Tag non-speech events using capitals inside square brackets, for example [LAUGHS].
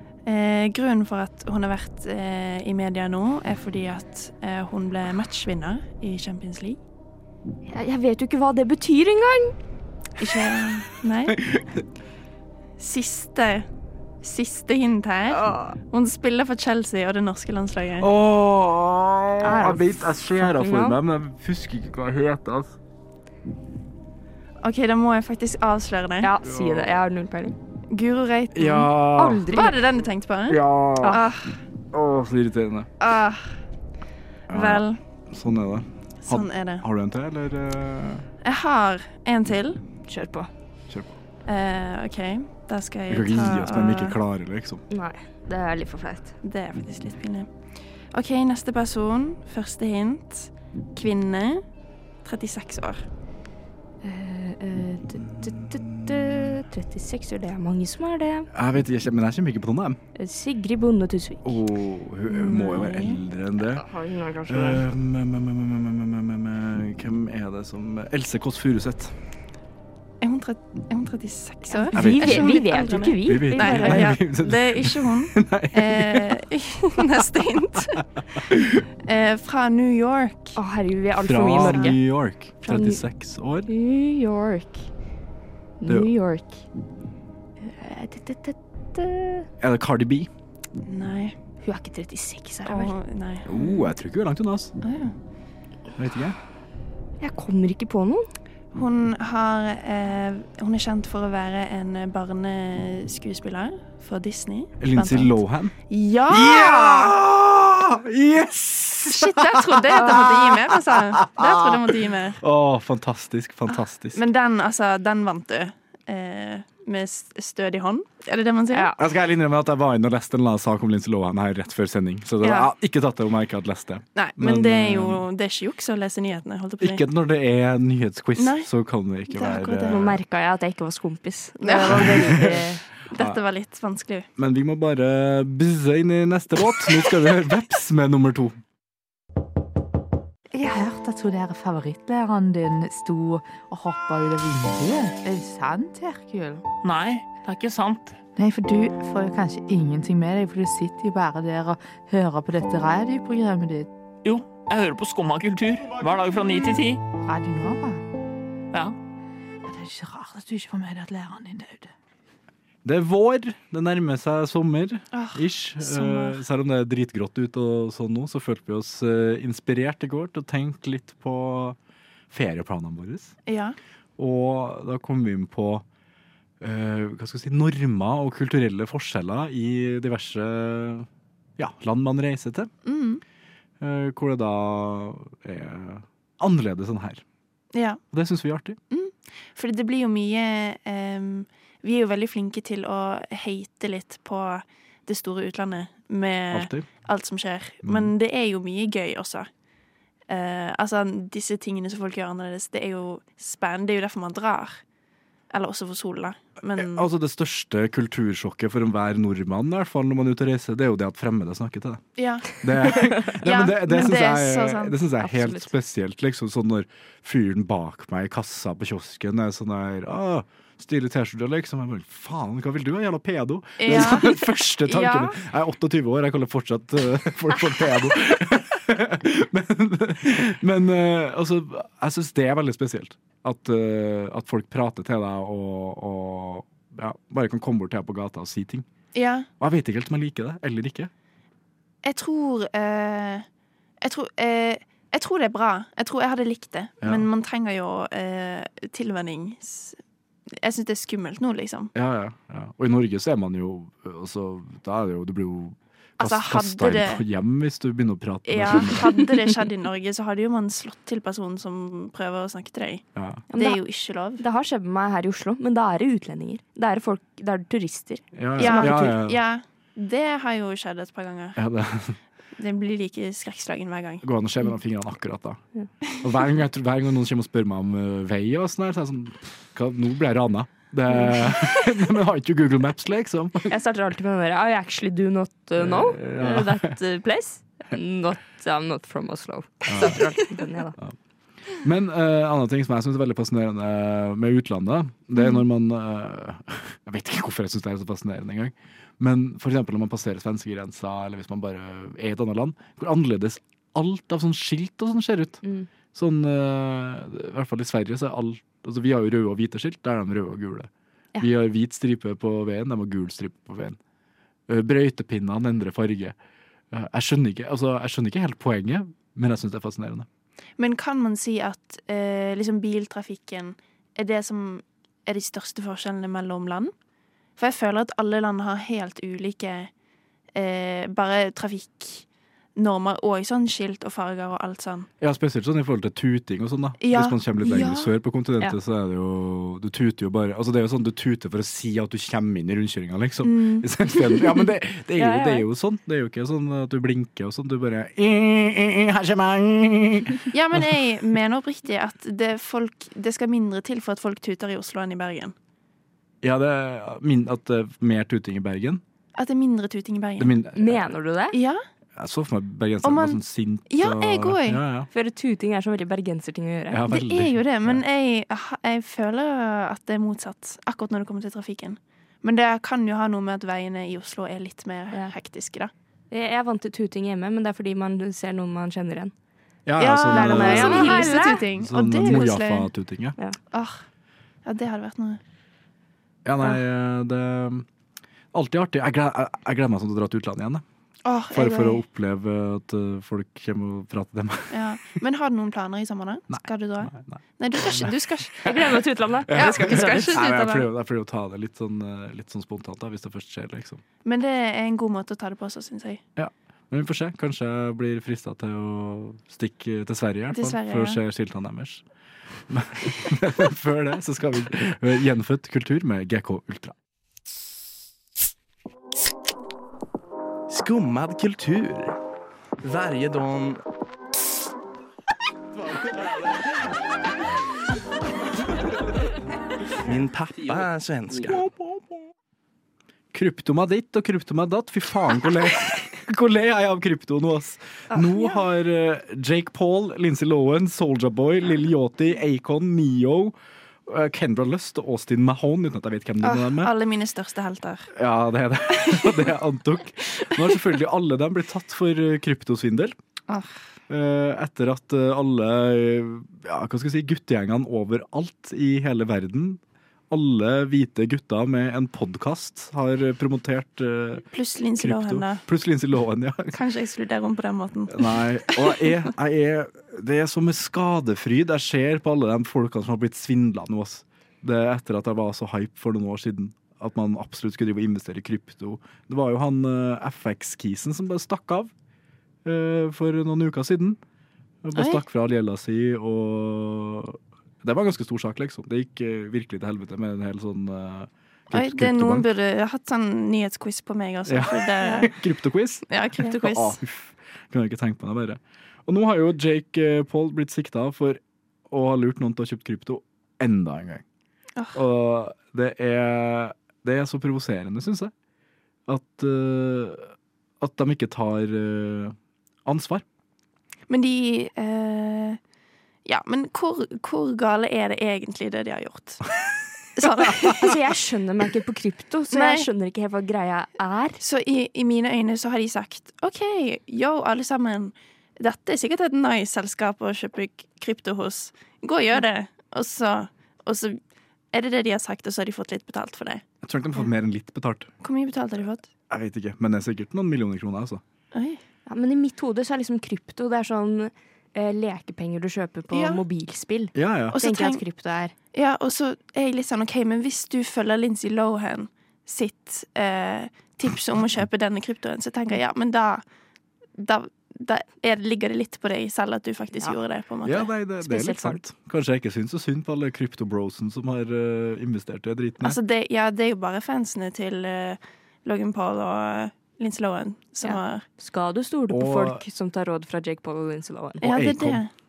Eh, grunnen for at hun har vært eh, i media nå, er fordi at eh, hun ble matchvinner i Champions League. Jeg, jeg vet jo ikke hva det betyr engang! Ikke Nei. Siste Siste hint her. Hun spiller for Chelsea og det norske landslaget. Åh, Er jeg det vet jeg ser henne for fucking meg, men jeg husker ikke hva hun heter. Altså. OK, da må jeg faktisk avsløre det. Ja, si det. Jeg har null peiling. Guro Reiten. Ja. Aldri. Var det den du tenkte på? ja. Åh, Ah, så irriterende. ah. Ja, Vel, Sånn er det. sånn er det. Har du en til, eller eh, Jeg har en til. Kjør på. kjør på? Eh, OK, da skal Vi jeg ta kan ikke gi oss når vi ikke og- klarer, liksom. Nei, det er litt for flaut. Det er faktisk litt pinlig. OK, neste person. Første hint. Kvinne. 36 år. Eh, eh, d- d- d- d- 36 år, det er mange som er det. Jeg vet ikke, men jeg kommer ikke på noen av dem. Eh, Sigrid Bonde Tusvik. Åh, hun hun må jo være eldre enn det. Eh, men- men- men- men- men- men- men- men- men- Hvem er det som Else Kåss Furuseth. Er hun, tre- er hun 36 år? Eh, Jeg Vi, vet vet- ikke. vi vet jo ikke, vi. Vi vet Vi Nei, bare- Nei, ja, vi- det er ikke hun. Eh, [LAUGHS] neste [LAUGHS] hint. Eh, fra New York. Å, herregud, vi er altfor mye i Fra Norge. New York. Fra New- 36 år. New York. er jo- New York. Eh, d- d- d- d- Er det Cardi B? Nei. Hun er ikke 36, er hun vel? Åh, nei. Oh, jeg tror ikke hun er langt unna. ass. Åh, Ah, ja. Jeg vet ikke. Jeg kommer ikke på noen. Hun, har, eh, hun er kjent for å være en barneskuespiller for Disney. blant Lindsay annet. Lohan. Ja! Ah! Yes! Shit, der trodde jeg at jeg måtte gi meg. Altså. Der trodde jeg måtte gi meg. [LAUGHS] Å, fantastisk. Fantastisk. Men den, altså, den vant du. Eh, med s- stødig hånd, er det det man sier? Ja. Jeg skal ærlig innrømme at jeg var inne og leste en eller annen sak om Lindsay Lohan her rett før sending. Så det var, Ja. jeg har ikke tatt det om jeg ikke hadde lest det. Nei, men, Men, det er jo eh, Det er ikke juks å lese nyhetene, holdt jeg på å si. Ikke når det er nyhetsquiz, Nei. så kan det ikke eh, Det er være akkurat det. Nå merka jeg at jeg ikke var [LAUGHS] skompis. Det eh, Ja. var veldig Dette var litt vanskelig. Men vi må bare buzze inn i neste båt. Nå skal vi høre Veps med nummer to. Jeg har hørt at hun der favorittlæreren din sto og hoppa ut av vinduet. Er det sant, Herkul? Nei, det er ikke sant. Nei, for du får jo kanskje ingenting med deg, for du sitter jo bare der og hører på dette radioprogrammet ditt. Jo, jeg hører på Skumma kultur hver dag fra ni til ti. Radio Nova. Ja. Men det er ikke rart at du ikke får med deg at læreren din døde. Det er vår. Det nærmer seg sommer. Åh, Ish. Ah, sommer. Eh, selv om det er dritgrått ute og sånn nå, så følte vi oss eh, inspirert i går til å tenke litt på ferieplanene våre. Ja. Og da kom vi inn på eh, hva skal vi si, normer og kulturelle forskjeller i diverse ja, land man reiser til. Mm. eh, hvor det da er annerledes enn her. ja. Og det syns vi er artig. For det blir jo mye em, Vi er jo veldig flinke til å hate litt på det store utlandet med Alltid. alt som skjer. Men det er jo mye gøy også. Eh, altså, disse tingene som folk gjør annerledes, det er jo spennende. Det er jo derfor man drar. Eller også for Sola. Men Altså Det største kultursjokket for enhver nordmann i hvert fall når man er ute og reiser, det er jo det at fremmede snakker til deg. ja. [LAUGHS] Det, nei, Ja, men det, det men syns det er jeg, så sant. det synes jeg er helt Absolutt. spesielt. Liksom, sånn når fyren bak meg i kassa på kiosken er sånn der «Å, Stille T-skjorte, liksom. Jeg bare, Faen, hva vil du, jævla pedo? Det er Ja. sånn den første tanken. Ja. min. Jeg er 28 år, jeg kaller fortsatt eh, folk for pedo. [LAUGHS] men men eh, altså, jeg syns det er veldig spesielt. At, eh, at folk prater til deg og, og ja, bare kan komme bort til deg på gata og si ting. ja. Og jeg vet ikke helt om jeg liker det eller ikke. Jeg tror eh, Jeg tror eh, jeg tror det er bra. Jeg tror jeg hadde likt det. Ja. Men man trenger jo eh, tilvennings... Jeg syns det er skummelt nå, liksom. Ja, ja, ja. Og i Norge så er man jo altså, Da er det jo Du blir jo kast, Altså, hadde kasta inn det- på hjem hvis du begynner å prate. med Ja, fremmede. hadde det skjedd i Norge, så hadde jo man slått til personen som prøver å snakke til deg. Ja. men Det da- er jo ikke lov. Det har skjedd med meg her i Oslo, men da er det utlendinger. Da er det, folk, da er det turister. Ja, Ja, ja, ja, ja, ja. Det har jo skjedd et par ganger. Ja, det Det blir like skrekkslagen hver gang. går an å se mellom fingrene akkurat da. Og hver gang, jeg tror- hver gang noen kommer og spør meg om eh, vei, og sånn her, så er jeg sånn hva, Nå ble jeg rana. Det, [LAUGHS] men jeg har ikke Google Maps, liksom. Jeg starter alltid med å være I actually do not uh, know Ja. uh, that uh, place. Not, I'm not from Oslo. Starter alltid med den, jeg, da. Men uh, annen ting som jeg syns er veldig fascinerende eh, med utlandet, det er Mhm. når man eh, [LAUGHS] Jeg vet ikke hvorfor jeg syns det er så fascinerende engang, men f.eks. når man passerer svenskegrensa, eller hvis man bare er i et annet land, hvor annerledes alt av sånn skilt og sånn ser ut. Mm. Sånn, eh, I hvert fall i Sverige så er alt altså Vi har jo røde og hvite skilt, der er de røde og gule. Ja. Vi har hvit stripe på veien, de har gul stripe på veien. Eh, Brøytepinnene endrer farge. Eh, Jeg skjønner ikke, altså, jeg skjønner ikke helt poenget, men jeg syns det er fascinerende. Men kan man si at eh, liksom biltrafikken er det som er de største forskjellene mellom land? For jeg føler at alle land har helt ulike eh, bare trafikknormer og sånn skilt og farger og alt sånn. Ja, spesielt sånn i forhold til tuting og sånn, da. Ja. Hvis man kommer litt lenger Ja. sør på kontinentet, Ja. så er det jo Du tuter jo bare Altså, det er jo sånn du tuter for å si at du kommer inn i rundkjøringa, liksom. [LAUGHS] Mm. I stedet for- Ja, men det, det, er jo, Ja, ja, ja. det er jo sånn. Det er jo ikke sånn at du blinker og sånn. Du bare Her kommer [LAUGHS] jeg! Ja, [LAUGHS] men jeg mener oppriktig at det, er folk, det skal mindre til for at folk tuter i Oslo enn i Bergen. Ja, det er min, at det er mer tuting i Bergen. At det er mindre tuting i Det Bergen. er min, Mener du det? Ja, jeg så for meg Og bergenserne var man- sånn sinte Ja, jeg og går. Ja, ja. For tuting er så veldig bergenserting å gjøre. ja det veldig. er jo det, men jeg, jeg føler at det er motsatt akkurat når det kommer til trafikken. Men det kan jo ha noe med at veiene i Oslo er litt mer Ja. hektiske, da. Jeg er vant til tuting hjemme, men det er fordi man ser noen man kjenner igjen. Ja, ja, sånn, det er noe eh, Ja, sånn men herre! hilsetuting. sånn og det er koselig. Mojafa-tuting, ja. Åh, ja, det hadde vært noe. Ja, nei, eh, det er alltid artig. Jeg gleder, jeg, jeg gleder meg sånn til å dra til utlandet igjen. jeg. Åh, For, jeg for å går- oppleve at eh, folk kommer og prater til meg. ja. Men har du noen planer i sommer, da? Nei. Skal du dra? Nei, nei. Nei, du skal ikke. Du skal ikke. Jeg gleder meg til utlandet. Ja, du skal ikke Nei, men jeg, slutte prøver, jeg prøver å ta det litt sånn, eh, litt sånn spontant, da, hvis det først skjer. liksom. Men det er en god måte å ta det på også, syns jeg. Men vi får se. Kanskje jeg blir frista til å stikke til Sverige, i hvert Til fall, Sverige, for å se skiltene deres. [LAUGHS] Men før det så skal vi høre Gjenfødt kultur med GK Ultra. Skummad kultur. Varje dag. Min pappa är svenska. Kryptoma ditt og kryptoma datt. Fy faen, hvor le hvor le jeg av krypto nå, ass. Nå har eh, Jake Paul, Lindsay Lohan, Soulja Boy, Lil Yachty, Acon, Neo, eh, Kendra Lust og Austin Mahone, uten at jeg vet hvem Åh, den er med. alle mine største helter. Ja, det er det. det [LAUGHS] jeg antok. Nå har selvfølgelig alle dem blitt tatt for eh, kryptosvindel. Ah. Eh, Etter at eh, alle eh, ja, hva skal jeg si, guttegjengene overalt i hele verden, alle hvite gutter med en podkast, har eh, promotert eh, Pluss Lindsay krypto. Lohan, da. Pluss Lindsay Lohan, ja. Kanskje ekskludere henne på den måten. Nei, og jeg er, jeg er, det er som med skadefryd jeg ser på alle de folkene som har blitt svindla nå. ass. Det er etter at jeg var så hype for noen år siden. At man absolutt skulle drive og investere i krypto. Det var jo han eh, FX-kisen som bare stakk av eh, for noen uker siden. Og Bare Oi. stakk fra all gjelda si og Det var en ganske stor sak, liksom. Det gikk eh, virkelig til helvete med en hel sånn uh, Oi, det er noen burde hatt sånn nyhetsquiz på meg også. Ja. For det, [LAUGHS] Kryptoquiz. ja, kryptoquiz. Ah, uff. Kunne ikke tenkt på det, bare. Og nå har jo Jake eh, Paul blitt sikta for å ha lurt noen til å ha kjøpt krypto enda en gang. Og det er, det er så provoserende, syns jeg, at, eh, at de ikke tar eh, ansvar. Men de eh, Ja, men hvor, hvor gale er det egentlig, det de har gjort? Sånn. altså, jeg skjønner meg ikke på krypto, så Nei. jeg skjønner ikke helt hva greia er. Så i, i mine øyne så har de sagt OK, yo, alle sammen. Dette er sikkert et nice selskap å kjøpe k- krypto hos. Gå og gjør det. Og så, og så er det det de har sagt, og så har de fått litt betalt for det. Jeg tror ikke de har fått mer enn litt betalt. Hvor mye betalt har de fått? Jeg vet ikke, men det er sikkert noen millioner kroner. altså. Oi. Ja, men i mitt hode så er liksom krypto det er sånn eh, lekepenger du kjøper på Ja. mobilspill. Ja, ja. Og så Tenker jeg treng- at krypto er. Ja, og så er jeg litt sånn OK, men hvis du følger Lindsay Lohan sitt eh, tips om å kjøpe denne kryptoen, så tenker jeg ja, men da, da, da er, det- ligger det litt på deg selv at du faktisk Ja. gjorde det, på en måte. Ja, nei, det, det er litt Spesielt folk. sant. Kanskje jeg ikke syns så synd på alle kryptobrosen som har eh, investert i driten. her. Altså det, ja, det er jo bare fansene til eh, Logan Paul og uh, Lince Lohan som Ja. har Skal du stole på Og- folk som tar råd fra Jake Paul og Lindsay Lohan? Og Ja, det er Acon. det.